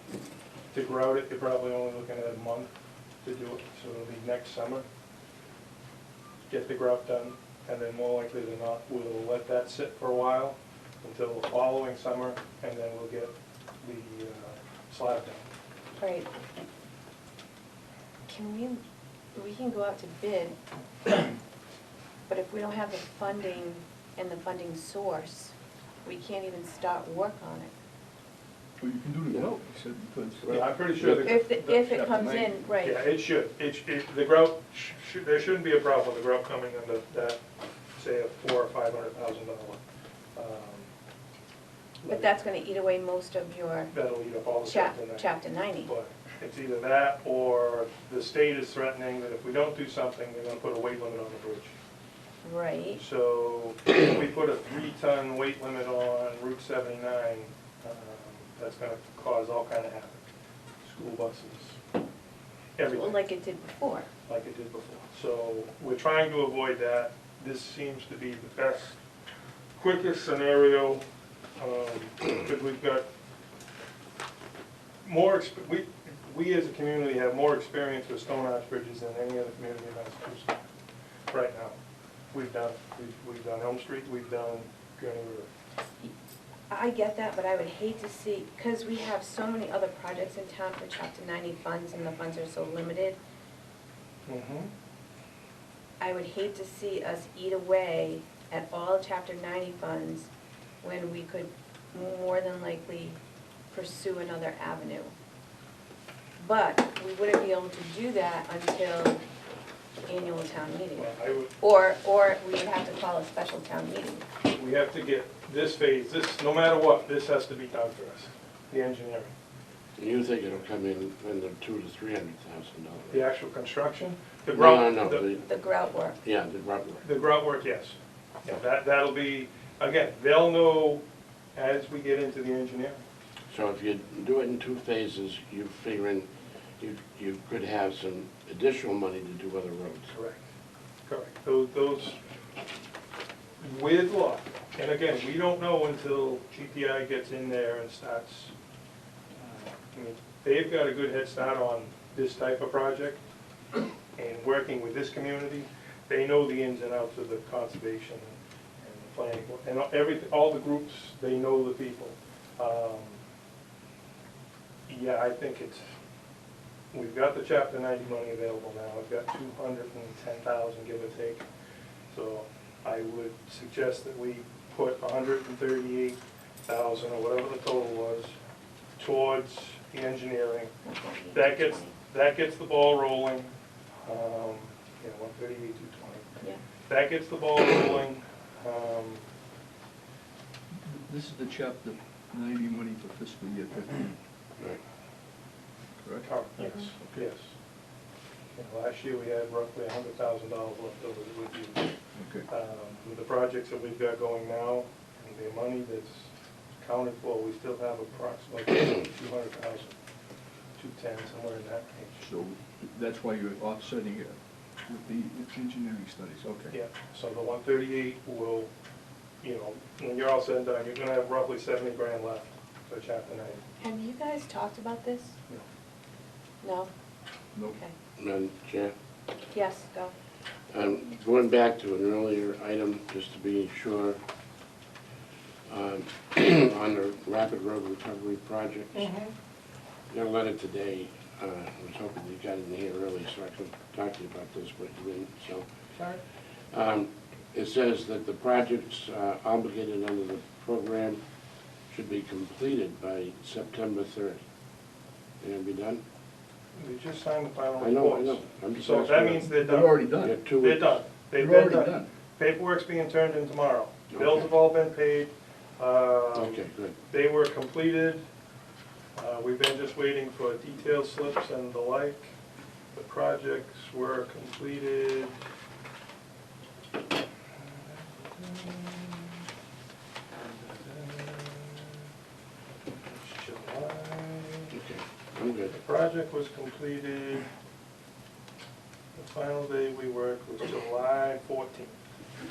To grout it, you're probably only looking at a month to do it, so it'll be next summer. Get the grout done, and then more likely than not, we'll let that sit for a while until the following summer, and then we'll get the uh, slab done. Right. Can we, we can go out to bid, but if we don't have the funding and the funding source, we can't even start work on it. Well, you can do the grout, you said you could. Yeah, I'm pretty sure the- If, the- if it comes in, Yeah, right, it should, it, sh- it, the grout, sh- sh- there shouldn't be a problem with the grout coming under that, say, a four or five hundred thousand dollar. um, but that's gonna eat away most of your That'll eat up all the stuff chap, in there. chapter ninety. But it's either that, or the state is threatening that if we don't do something, they're gonna put a weight limit on the bridge. Right, So if we put a three-ton weight limit on Route seventy-nine, um, that's gonna cause all kind of havoc. School buses, well, everything. like it did before. like it did before. So we're trying to avoid that. This seems to be the best, quickest scenario, um, because we've got more, exp- we, we as a community have more experience with stone arch bridges than any other community in Massachusetts right now. We've done, we've- we've done Elm Street, we've done Gurney River. I get that, but I would hate to see, because we have so many other projects in town for chapter ninety funds, and the funds are so limited. I would hate to see us eat away at all chapter ninety funds when we could more than likely pursue another avenue. But we wouldn't be able to do that until annual town meeting. Well, I would, Or, or we would have to call a special town meeting. We have to get this phase, this, no matter what, this has to be done for us, the engineering. And you think it'll come in, in the two to three hundred thousand dollars? The actual construction? The No, no, grout? no, the- the, The grout work, yeah, the rubber. The grout work, yes. Yeah, that, that'll be, again, they'll know as we get into the engineering. So if you do it in two phases, you figure in, you, you could have some additional money to do other roads. Correct. Correct. Those, those, with luck, and again, we don't know until GPI gets in there and starts. uh, I mean, They've got a good head start on this type of project and working with this community. They know the ins and outs of the conservation and the planning, board, and every, all the groups, they know the people. Um, Yeah, I think it's, We've got the chapter ninety money available now, I've got two hundred and ten thousand, give or take. So I would suggest that we put hundred and thirty-eight thousand, or whatever the total was, towards the engineering. That gets, that gets the ball rolling, um, yeah, one thirty-eight, two twenty. yeah. That gets the ball rolling, um, This is the chapter ninety money for fiscal year fifteen, Right. correct? Oh, Yes, yes. Yeah, Last year, we had roughly hundred thousand dollars left over that would be Okay. um, With the projects that we've got going now, and the money that's counted for, we still have approximately two hundred thousand, two ten, somewhere in that range. So that's why you're offsetting it with the engineering studies, okay. Yeah, so the one thirty-eight will, you know, when you're all said and done, you're gonna have roughly seventy grand left for chapter ninety. Have you guys talked about this? No? Nope. Okay. Madam Chair, Yes, go. um, going back to an earlier item, just to be sure, um, on the rapid road recovery project. Got a letter today, uh, I was hoping you got in here early so I could talk to you about this, but you didn't, so. Sorry? Um, It says that the projects uh, obligated under the program should be completed by September 30. They gonna be done? They just signed the final I know, I reports. know. I'm just So that asking. means they're They're done. already You done. got two They're weeks. done. They've They're been already done. done. Paperwork's being turned in tomorrow. Okay. Bills have all been paid. Um, Okay, good. They were completed. Uh, We've been just waiting for detail slips and the like. The projects were completed. July. Okay, I'm good. The project was completed, the final day we worked was July fourteenth.